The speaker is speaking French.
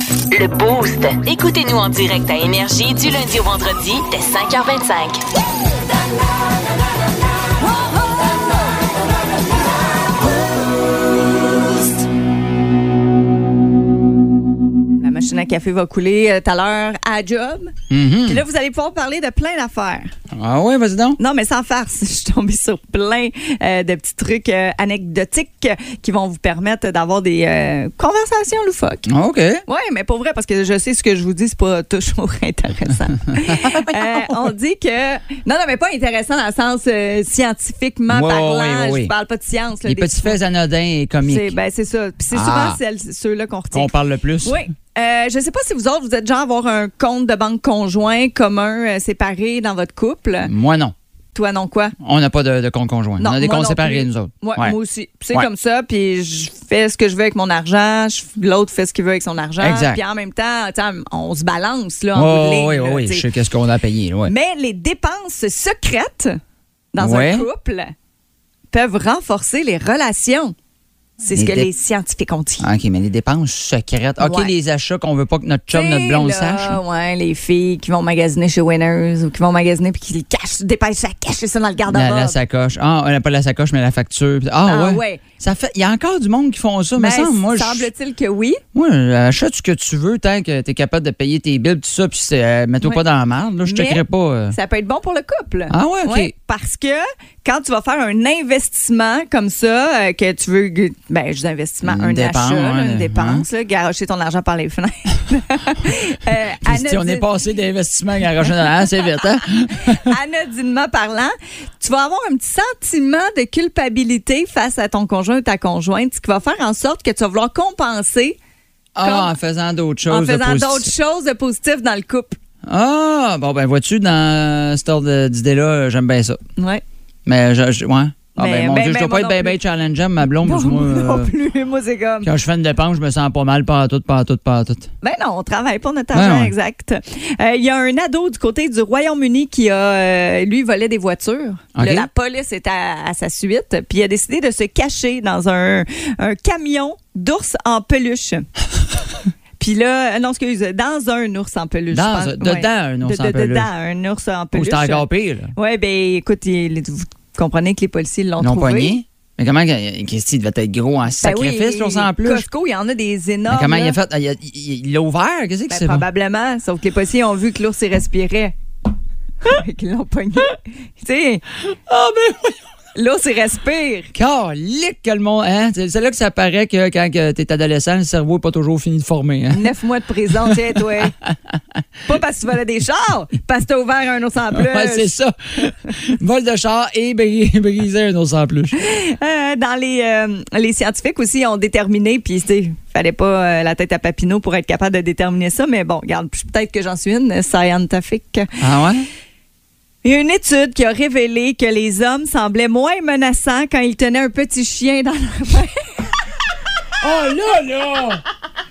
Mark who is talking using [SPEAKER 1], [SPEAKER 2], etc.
[SPEAKER 1] Le Boost. Écoutez-nous en direct à Énergie du lundi au vendredi dès 5h25.
[SPEAKER 2] La machine à café va couler euh, tout à l'heure à job. Puis là, vous allez pouvoir parler de plein d'affaires.
[SPEAKER 3] Ah ouais, vas-y donc.
[SPEAKER 2] Non, mais sans farce, je suis tombée sur plein euh, de petits trucs euh, anecdotiques qui vont vous permettre d'avoir des euh, conversations loufoques.
[SPEAKER 3] Ah, OK.
[SPEAKER 2] Oui, mais pour vrai, parce que je sais ce que je vous dis, c'est pas toujours intéressant. Euh, on dit que. Non, non, mais pas intéressant dans le sens euh, scientifiquement
[SPEAKER 3] Ouais, ouais,
[SPEAKER 2] parlant.
[SPEAKER 3] ouais, ouais,
[SPEAKER 2] Je
[SPEAKER 3] ouais.
[SPEAKER 2] parle pas de science. Là,
[SPEAKER 3] Les
[SPEAKER 2] des-
[SPEAKER 3] petits faits anodins et
[SPEAKER 2] C'est
[SPEAKER 3] comiques
[SPEAKER 2] ben, c'est ça. Puis c'est
[SPEAKER 3] Ah.
[SPEAKER 2] souvent celles- ceux-là qu'on retient.
[SPEAKER 3] qu'on parle le plus.
[SPEAKER 2] Oui. Euh, je sais pas si vous autres, vous êtes genre avoir un compte de banque conjoint commun euh, séparé dans votre couple.
[SPEAKER 3] Moi, non.
[SPEAKER 2] Toi, non quoi?
[SPEAKER 3] On n'a pas de, de compte conjoint.
[SPEAKER 2] Non,
[SPEAKER 3] Mm. on a des
[SPEAKER 2] moi
[SPEAKER 3] comptes
[SPEAKER 2] non
[SPEAKER 3] séparés,
[SPEAKER 2] plus.
[SPEAKER 3] nous autres.
[SPEAKER 2] Moi,
[SPEAKER 3] Ouais.
[SPEAKER 2] moi aussi. Puis C'est
[SPEAKER 3] Ouais.
[SPEAKER 2] comme ça, puis je fais ce que je veux avec mon argent, je- l'autre fait ce qu'il veut avec son argent.
[SPEAKER 3] Exact.
[SPEAKER 2] Puis en même temps, tu sais, on se balance là, en bout de
[SPEAKER 3] Oh,
[SPEAKER 2] ligne,
[SPEAKER 3] oui,
[SPEAKER 2] là,
[SPEAKER 3] oui, oui.
[SPEAKER 2] tu sais.
[SPEAKER 3] Je sais qu'est-ce qu'on a à payer. Ouais.
[SPEAKER 2] Mais les dépenses secrètes dans
[SPEAKER 3] Ouais.
[SPEAKER 2] un couple peuvent renforcer les relations. C'est ce
[SPEAKER 3] Les
[SPEAKER 2] que
[SPEAKER 3] dé-
[SPEAKER 2] les scientifiques ont dit.
[SPEAKER 3] Ah, OK, mais les dépenses secrètes. OK,
[SPEAKER 2] Ouais.
[SPEAKER 3] les achats qu'on veut pas que notre chum, notre
[SPEAKER 2] T'sais,
[SPEAKER 3] blonde
[SPEAKER 2] Ben là,
[SPEAKER 3] sache.
[SPEAKER 2] Ouais, les filles qui vont magasiner chez Winners ou qui vont magasiner puis qui les cachent, dépêchent, ça cache ça dans le
[SPEAKER 3] La, la
[SPEAKER 2] garde-robe.
[SPEAKER 3] sacoche. Ah, on n'a pas la sacoche, mais la facture. Ah,
[SPEAKER 2] Ah,
[SPEAKER 3] ouais.
[SPEAKER 2] ouais.
[SPEAKER 3] Ça fait. Il y a encore du monde qui font ça. mais
[SPEAKER 2] Ben,
[SPEAKER 3] semble, moi, je-
[SPEAKER 2] semble-t-il que oui.
[SPEAKER 3] moi, achète ce que tu veux tant que tu es capable de payer tes billes, tout ça, puis c'est, euh, mets-toi
[SPEAKER 2] Ouais.
[SPEAKER 3] pas dans la merde. Là, je
[SPEAKER 2] Mais-
[SPEAKER 3] checkerai pas. euh.
[SPEAKER 2] Ça peut être bon pour le couple.
[SPEAKER 3] Ah ouais, ok.
[SPEAKER 2] parce que quand tu vas faire un investissement comme ça, euh, que tu veux, ben, je dis investissement,
[SPEAKER 3] Une
[SPEAKER 2] un
[SPEAKER 3] dépense,
[SPEAKER 2] achat, là,
[SPEAKER 3] ouais,
[SPEAKER 2] une dépense, là, garocher ton argent par les fenêtres. Euh,
[SPEAKER 3] Christy, on est
[SPEAKER 2] anodine-
[SPEAKER 3] passé d'investissement à Rochelle à c'est vite, hein?
[SPEAKER 2] anodinement parlant, tu vas avoir un petit sentiment de culpabilité face à ton conjoint ou ta conjointe, ce qui va faire en sorte que tu vas vouloir compenser
[SPEAKER 3] Ah, en faisant d'autres choses.
[SPEAKER 2] en
[SPEAKER 3] de
[SPEAKER 2] faisant
[SPEAKER 3] positif.
[SPEAKER 2] d'autres choses de positives dans le couple.
[SPEAKER 3] Ah, bon, ben, vois-tu, dans cette ordre de- d'idées-là, euh, j'aime bien ça.
[SPEAKER 2] Ouais.
[SPEAKER 3] Mais, je, je- ouais. Ah,
[SPEAKER 2] Mais-
[SPEAKER 3] ben, mon
[SPEAKER 2] ben,
[SPEAKER 3] Dieu,
[SPEAKER 2] ben,
[SPEAKER 3] je dois
[SPEAKER 2] moi
[SPEAKER 3] pas être
[SPEAKER 2] non
[SPEAKER 3] bien, bien
[SPEAKER 2] plus.
[SPEAKER 3] challengeant, ma blonde, parce que moi,
[SPEAKER 2] Moi non
[SPEAKER 3] euh,
[SPEAKER 2] plus, moi c'est comme.
[SPEAKER 3] quand je fais une dépense, je me sens pas mal, pas à tout, pas à tout, pas à tout.
[SPEAKER 2] Ben non, on travaille pour notre
[SPEAKER 3] Ben
[SPEAKER 2] argent,
[SPEAKER 3] ouais.
[SPEAKER 2] exact. Euh, Il y a un ado du côté du Royaume-Uni qui a, euh, lui, volé des voitures.
[SPEAKER 3] Ok.
[SPEAKER 2] Là, la police est à, à sa suite, puis il a décidé de se cacher dans un, un camion d'ours en peluche. Puis là, euh, non, excuse, dans un ours en peluche.
[SPEAKER 3] Dans
[SPEAKER 2] je pense.
[SPEAKER 3] un- dedans un ours
[SPEAKER 2] De-
[SPEAKER 3] en
[SPEAKER 2] de-
[SPEAKER 3] peluche.
[SPEAKER 2] Dedans un ours en
[SPEAKER 3] Ou
[SPEAKER 2] peluche.
[SPEAKER 3] c'est encore pire, là.
[SPEAKER 2] Oui, ben écoute, il- vous comprenez que les policiers l'ont
[SPEAKER 3] Ils l'ont
[SPEAKER 2] trouvé.
[SPEAKER 3] pogné. Mais comment, que- euh, Christy, il devait être gros en
[SPEAKER 2] Ben oui,
[SPEAKER 3] sacrifice, là, on s'en plus.
[SPEAKER 2] Costco, il y en a des
[SPEAKER 3] Mais
[SPEAKER 2] énormes.
[SPEAKER 3] comment il
[SPEAKER 2] là.
[SPEAKER 3] a fait? Ah, Il a- il- il l'a ouvert? Qu'est-ce que
[SPEAKER 2] Ben,
[SPEAKER 3] c'est? bon?
[SPEAKER 2] probablement, sauf que les policiers ont vu que l'ours y respirait. Fait qu'ils l'ont pogné. tu sais,
[SPEAKER 3] Hein? Ah, ben oui!
[SPEAKER 2] l'ours il respire.
[SPEAKER 3] Calique que le monde, hein? C'est c'est là que ça paraît que quand que t'es adolescent, le cerveau n'est pas toujours fini de former, hein?
[SPEAKER 2] Neuf mois de prison, tiens, toi. Pas parce que tu volais des chars, parce que t'as ouvert un ours en plus.
[SPEAKER 3] Ouais, c'est ça. Vol de char et bri- briser un os en plus.
[SPEAKER 2] Euh, dans les, euh, les scientifiques aussi ont déterminé, puis tu sais, fallait pas euh, la tête à Papineau pour être capable de déterminer ça, mais bon, regarde, peut-être que j'en suis une euh, scientifique.
[SPEAKER 3] Ah ouais?
[SPEAKER 2] Il y a une étude qui a révélé que les hommes semblaient moins menaçants quand ils tenaient un petit chien dans leur main.
[SPEAKER 3] Oh là là!